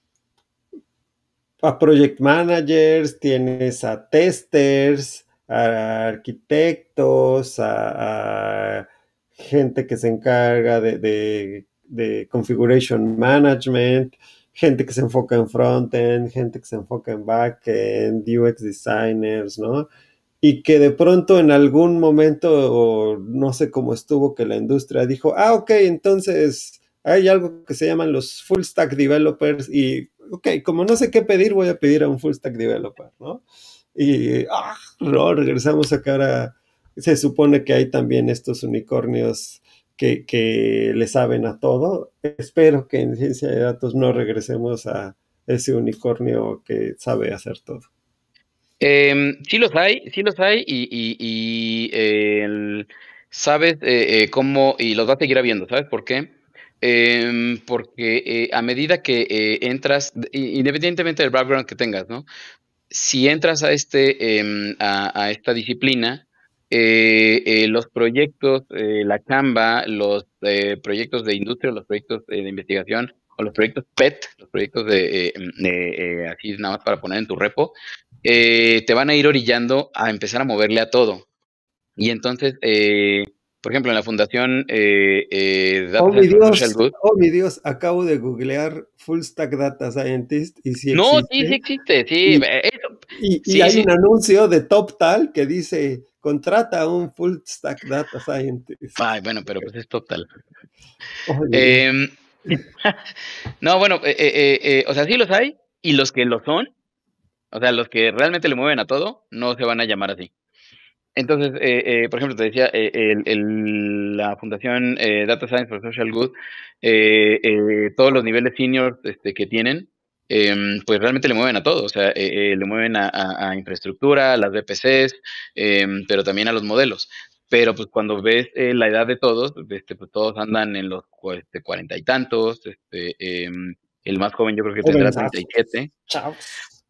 project managers, tienes a testers, a arquitectos, a, gente que se encarga de, de configuration management, gente que se enfoca en frontend, gente que se enfoca en backend, UX designers, ¿no? Y que de pronto en algún momento, no sé cómo estuvo, que la industria dijo, ah, ok, entonces hay algo que se llaman los full stack developers y, ok, como no sé qué pedir, voy a pedir a un full stack developer, ¿no? Y, ah, no, regresamos a ahora se supone que hay también estos unicornios que, le saben a todo. Espero que en ciencia de datos no regresemos a ese unicornio que sabe hacer todo. Eh, sí los hay, sí los hay y, sabes eh, eh, cómo, y los vas a seguir habiendo, ¿sabes por qué? Em, porque eh, a medida que entras, independientemente del background que tengas, ¿no? Si entras a, este, em, a esta disciplina, eh, eh, los proyectos, eh, la Canva, los proyectos de industria, los proyectos de investigación o los proyectos PET, los proyectos de, aquí nada más para poner en tu repo, te van a ir orillando a empezar a moverle a todo. Y entonces, por ejemplo, en la fundación Data oh, mi Dios, Oh, mi Dios, acabo de googlear Full Stack Data Scientist y sí No, sí, sí existe, sí. Y, hay un anuncio de Top Tal que dice contrata a un full stack data scientist. Ay, bueno, pero pues es total. Em, no, bueno, eh, eh, eh, o sea, sí los hay, y los que lo son, o sea, los que realmente le mueven a todo, no se van a llamar así. Entonces, por ejemplo, te decía, la Fundación Data Science for Social Good, todos los niveles seniors este, que tienen, Em, pues realmente le mueven a todo, o sea, eh, eh, le mueven a, infraestructura, a las VPCs, em, pero también a los modelos. Pero pues cuando ves eh, la edad de todos, este, pues todos andan en los este, cuarenta y tantos, este, em, el más joven yo creo que tendrá 37. Chao.